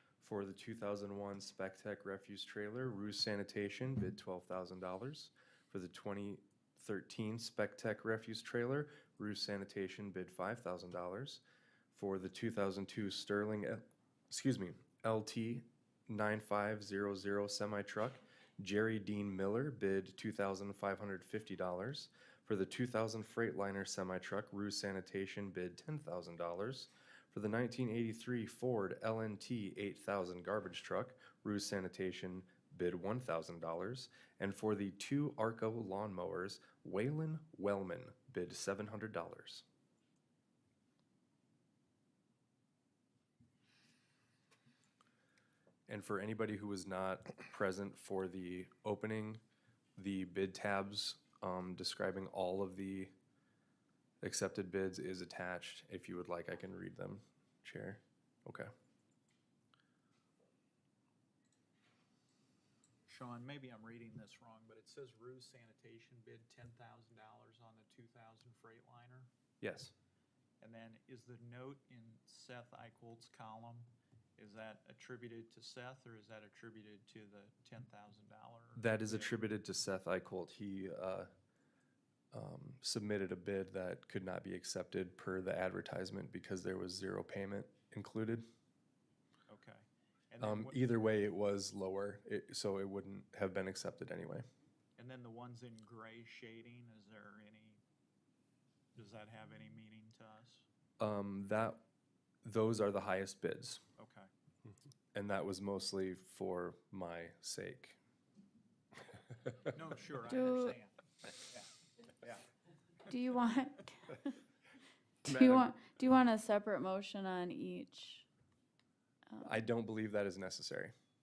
For the 2001 Spec Tech refuse trailer, Ruse Sanitation bid $12,000. For the 2013 Spec Tech refuse trailer, Ruse Sanitation bid $5,000 for the 2002 Sterling, uh, excuse me, LT 9500 semi truck. Jerry Dean Miller bid $2,550. For the 2000 Freightliner semi truck, Rue Sanitation bid $10,000. For the 1983 Ford LNT 8000 garbage truck, Rue Sanitation bid $1,000. And for the two Arco lawnmowers, Waylon Wellman bid $700. And for anybody who was not present for the opening, the bid tabs um, describing all of the accepted bids is attached. If you would like, I can read them, Chair. Okay. Sean, maybe I'm reading this wrong, but it says Ruse Sanitation bid ten thousand dollars on the two thousand Freightliner. Yes. And then is the note in Seth Eicholt's column, is that attributed to Seth or is that attributed to the ten thousand dollar? That is attributed to Seth Eicholt. He uh, um, submitted a bid that could not be accepted per the advertisement because there was zero payment included. Okay. And then Um, what- Either way, it was lower, it- so it wouldn't have been accepted anyway. And then the ones in gray shading, is there any, does that have any meaning to us? Um, that, those are the highest bids, Okay. and that was mostly for my sake. No, sure, I Do- understand. Yeah, Do you want, do you Madam- want, do you want a separate motion on each? I don't believe that is necessary.